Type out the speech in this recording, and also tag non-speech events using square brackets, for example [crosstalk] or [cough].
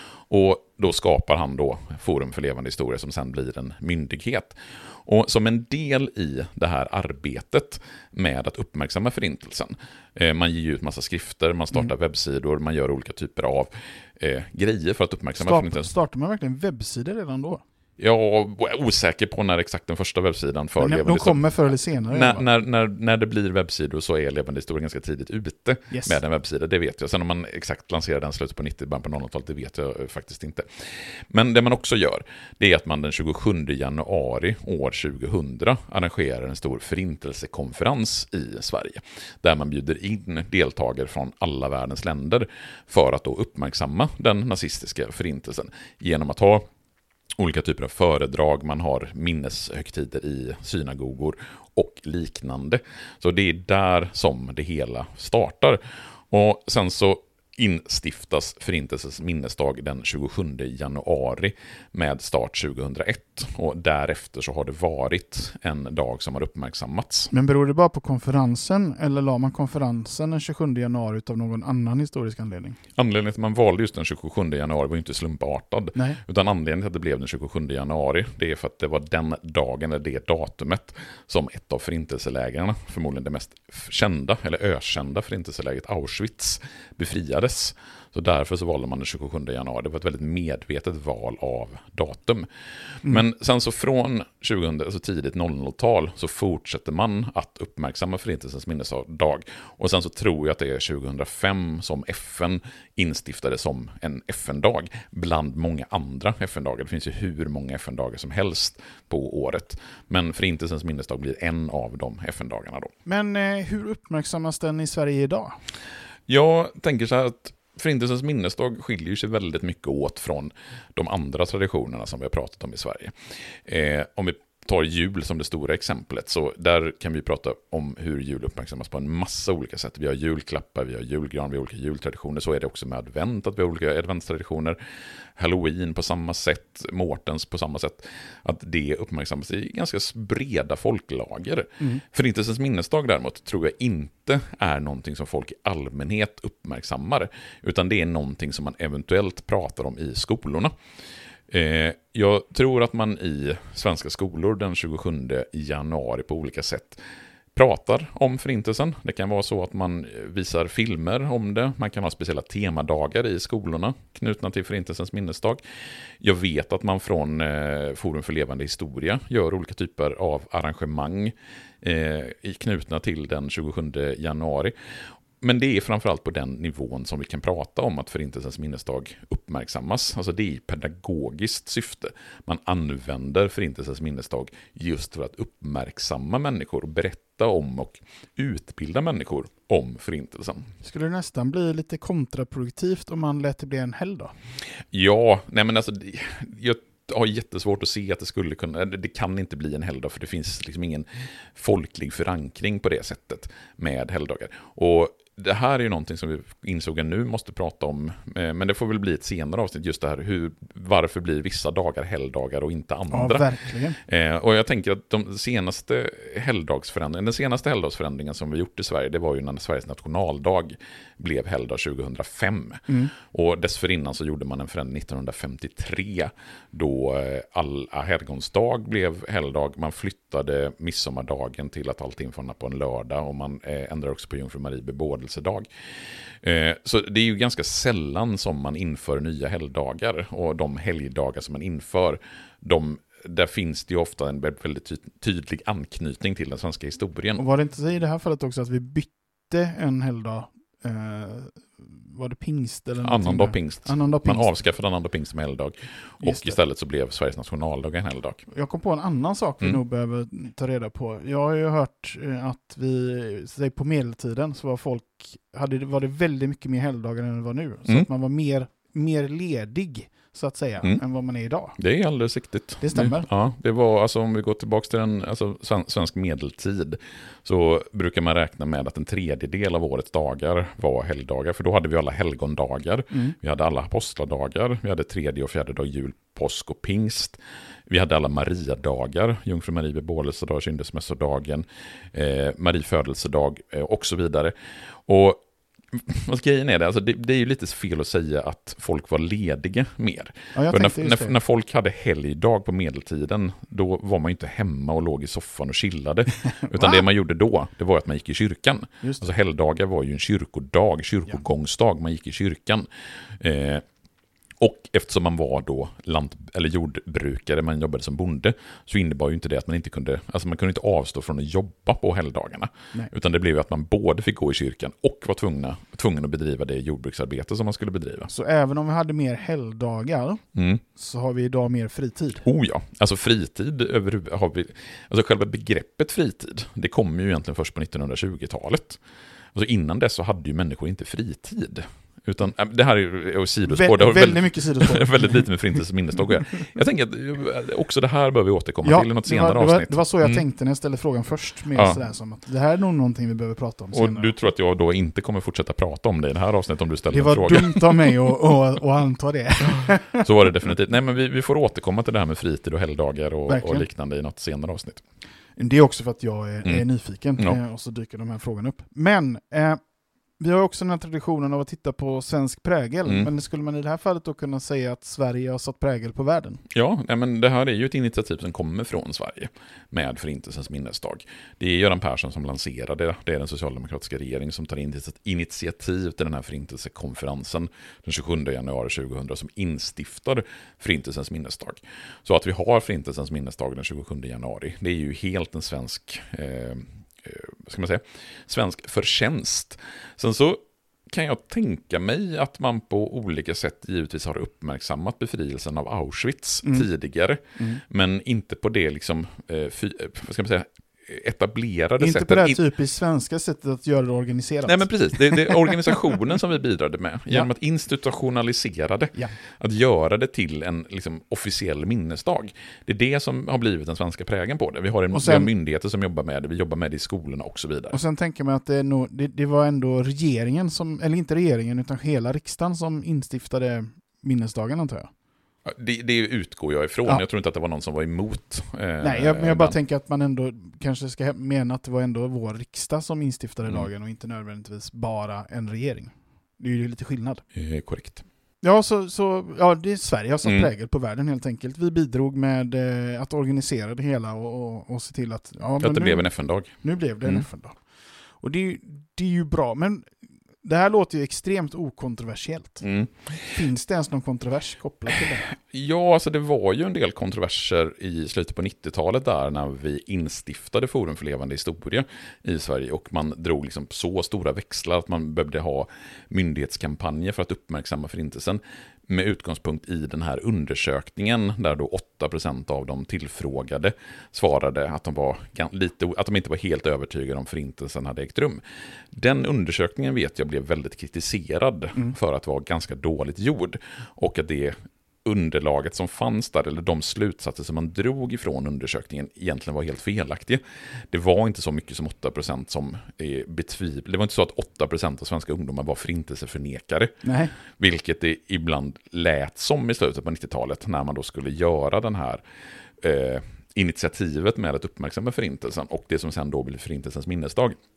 Och då skapar han då Forum för levande historia som sen blir en myndighet. Och som en del i det här arbetet med att uppmärksamma förintelsen, eh, man ger ut massa skrifter, man startar webbsidor, man gör olika typer av eh, grejer för att uppmärksamma Start, förintelsen. startar man verkligen webbsidor redan då? Jag är osäker på när exakt den första webbsidan för Men de kommer förr eller senare? när, när, när, när det blir webbsidor så är Levande historia ganska tidigt ute Yes. med en webbsida, det vet jag. Sen om man exakt lanserar den slutet på 90, början på 00-talet, det vet jag eh, faktiskt inte. Men det man också gör, det är att man den 27 januari år 2000 arrangerar en stor förintelsekonferens i Sverige. Där man bjuder in deltagare från alla världens länder för att då uppmärksamma den nazistiska förintelsen genom att ha olika typer av föredrag, man har minneshögtider i synagogor och liknande. Så det är där som det hela startar. Och sen så instiftas Förintelsens minnesdag den 27 januari med start 2001. Och därefter så har det varit en dag som har uppmärksammats. Men beror det bara på konferensen eller la man konferensen den 27 januari av någon annan historisk anledning? Anledningen till att man valde just den 27 januari var ju inte slumpartad. Nej. Utan anledningen till att det blev den 27 januari, det är för att det var den dagen, eller det datumet, som ett av förintelselägren, förmodligen det mest kända, eller ökända förintelselägret Auschwitz, befriades. Så därför så valde man den 27 januari. Det var ett väldigt medvetet val av datum. Men sen så från 2000, alltså tidigt 00-tal så fortsätter man att uppmärksamma Förintelsens minnesdag. Och sen så tror jag att det är 2005 som FN instiftade som en FN-dag bland många andra FN-dagar. Det finns ju hur många FN-dagar som helst på året. Men Förintelsens minnesdag blir en av de FN-dagarna då. Men eh, hur uppmärksammas den i Sverige idag? Jag tänker så här att Förintelsens minnesdag skiljer sig väldigt mycket åt från de andra traditionerna som vi har pratat om i Sverige. Eh, om vi tar jul som det stora exemplet, så där kan vi prata om hur jul uppmärksammas på en massa olika sätt. Vi har julklappar, vi har julgran, vi har olika jultraditioner. Så är det också med advent, att vi har olika adventstraditioner. Halloween på samma sätt, Mårtens på samma sätt. Att det uppmärksammas i ganska breda folklager. Förintelsens minnesdag däremot tror jag inte är någonting som folk i allmänhet uppmärksammar. Utan det är någonting som man eventuellt pratar om i skolorna. Eh, jag tror att man i svenska skolor den 27 januari på olika sätt pratar om förintelsen. Det kan vara så att man visar filmer om det. Man kan ha speciella temadagar i skolorna knutna till förintelsens minnesdag. Jag vet att man från eh, Forum för levande historia gör olika typer av arrangemang eh, knutna till den 27 januari. Men det är framförallt på den nivån som vi kan prata om att Förintelsens minnesdag uppmärksammas. Alltså det är i pedagogiskt syfte. Man använder Förintelsens minnesdag just för att uppmärksamma människor och berätta om och utbilda människor om Förintelsen. Skulle det nästan bli lite kontraproduktivt om man lät det bli en helgdag? Ja, nej men alltså, jag har jättesvårt att se att det skulle kunna, det kan inte bli en helgdag för det finns liksom ingen folklig förankring på det sättet med helgdagar. Och det här är ju någonting som vi insåg att nu måste prata om, eh, men det får väl bli ett senare avsnitt, just det här hur, varför blir vissa dagar helgdagar och inte andra? Ja, verkligen. Eh, och jag tänker att de senaste helgdagsförändringen, den senaste helgdagsförändringen som vi gjort i Sverige, det var ju när Sveriges nationaldag blev helgdag 2005. Mm. Och dessförinnan så gjorde man en förändring 1953, då eh, alla helgons dag blev helgdag. Man flyttade midsommardagen till att allting får på en lördag och man eh, ändrade också på Jungfru Marie bebådelsedag. Eh, så det är ju ganska sällan som man inför nya helgdagar och de helgdagar som man inför, de där finns det ju ofta en väldigt tydlig anknytning till den svenska historien. Och var det inte så i det här fallet också att vi bytte en helgdag? Eh, var det pingst? Eller Annandag pingst. Annandag pingst. Man avskaffade annandag pingst som helgdag. Och istället så blev Sveriges nationaldag en helgdag. Jag kom på en annan sak vi mm. nog behöver ta reda på. Jag har ju hört eh, att vi, säg på medeltiden, så var folk, hade, var det väldigt mycket mer helgdagar än det var nu. Så mm. att man var mer, mer ledig så att säga, mm. än vad man är idag. Det är alldeles riktigt. Det stämmer. Det, ja, det var, alltså om vi går tillbaka till den alltså, svensk medeltid, så brukar man räkna med att en tredjedel av årets dagar var helgdagar, för då hade vi alla helgondagar, mm. vi hade alla apostladagar, vi hade tredje och fjärde dag jul, påsk och pingst. Vi hade alla Mariadagar, Jungfru Marie bebådelsedag, kyndelsmässodagen, eh, Marie födelsedag eh, och så vidare. Och [laughs] vad grejen är det, alltså det, det, är ju lite fel att säga att folk var lediga mer. Ja, när, när, när, folk hade helgdag på medeltiden, då var man ju inte hemma och låg i soffan och chillade. [laughs] Utan det man gjorde då, det var att man gick i kyrkan. Alltså helgdagar var ju en kyrkodag, kyrkogångsdag, man gick i kyrkan. Eh, och eftersom man var då lant, eller jordbrukare, man jobbade som bonde, så innebar ju inte det att man inte kunde, alltså man kunde inte avstå från att jobba på helgdagarna. Nej. Utan det blev ju att man både fick gå i kyrkan och var tvungna, tvungen att bedriva det jordbruksarbete som man skulle bedriva. Så även om vi hade mer helgdagar, mm. så har vi idag mer fritid? Oh ja, alltså fritid över, har vi, alltså själva begreppet fritid, det kommer ju egentligen först på 1920-talet. Alltså innan dess så hade ju människor inte fritid. Utan, äh, det här är sidospår. Vä väldigt, väldigt mycket sidospår. [laughs] väldigt lite med Förintelsens minnesdag att Jag tänker att eh, också det här behöver vi återkomma ja, till i något senare det var, avsnitt. Det var så jag mm. tänkte när jag ställde frågan först. Med ja. sådär som att det här är nog någonting vi behöver prata om senare. Och du tror att jag då inte kommer fortsätta prata om det i det här avsnittet om du ställer en fråga? Det var dumt av mig att anta det. [laughs] så var det definitivt. Nej men vi, vi, får återkomma till det här med fritid och helgdagar och, och liknande i något senare avsnitt. Det är också för att jag är, mm. är nyfiken ja. Eh, och så dyker de här frågorna upp. Men eh, vi har också den här traditionen av att titta på svensk prägel, mm. men skulle man i det här fallet då kunna säga att Sverige har satt prägel på världen? Ja, men det här är ju ett initiativ som kommer från Sverige med Förintelsens minnesdag. Det är Göran Persson som lanserade det, det är den socialdemokratiska regeringen som tar initiativ till den här förintelsekonferensen den 27 januari 2000 som instiftar Förintelsens minnesdag. Så att vi har Förintelsens minnesdag den 27 januari, det är ju helt en svensk Eh, ska man säga, svensk förtjänst. Sen så kan jag tänka mig att man på olika sätt givetvis har uppmärksammat befrielsen av Auschwitz mm. tidigare. Mm. Men inte på det liksom, eh, fy, eh, ska man säga, etablerade Inte sättet. Inte på det här typiskt svenska sättet att göra det organiserat. Nej men precis, det, det är organisationen som vi bidragde med. Genom ja. att institutionalisera det. Ja. Att göra det till en liksom, officiell minnesdag. Det är det som har blivit den svenska prägen på det. Vi har, en, sen, vi har myndigheter som jobbar med det, vi jobbar med det i skolorna och så vidare. Och sen tänker man att det, nog, det, det var ändå regeringen som, eller inte regeringen, utan hela riksdagen som instiftade minnesdagen antar jag. Det, det utgår jag ifrån. Ja. Jag tror inte att det var någon som var emot. Eh, Nej, jag, men jag bara den. tänker att man ändå kanske ska mena att det var ändå vår riksdag som instiftade mm. lagen och inte nödvändigtvis bara en regering. Det är ju lite skillnad. Eh, korrekt. Ja, så, så ja, det är Sverige satt mm. prägel på världen helt enkelt. Vi bidrog med eh, att organisera det hela och, och, och se till att... Ja, att det nu, blev en FN-dag. Nu blev det en mm. FN-dag. Och det, det är ju bra, men det här låter ju extremt okontroversiellt. Mm. Finns det ens någon kontrovers kopplat till det? Ja, alltså det var ju en del kontroverser i slutet på 90-talet där när vi instiftade Forum för levande historia i Sverige och man drog liksom så stora växlar att man behövde ha myndighetskampanjer för att uppmärksamma förintelsen med utgångspunkt i den här undersökningen där då 8% av de tillfrågade svarade att de, var lite, att de inte var helt övertygade om förintelsen hade ägt rum. Den undersökningen vet jag blev väldigt kritiserad mm. för att vara ganska dåligt gjord och att det underlaget som fanns där, eller de slutsatser som man drog ifrån undersökningen, egentligen var helt felaktiga. Det var inte så mycket som 8% som betvivlade. Det var inte så att 8% av svenska ungdomar var förintelseförnekare. Nej. Vilket det ibland lät som i slutet på 90-talet, när man då skulle göra den här eh, initiativet med att uppmärksamma förintelsen och det som sen då blir förintelsens minnesdag.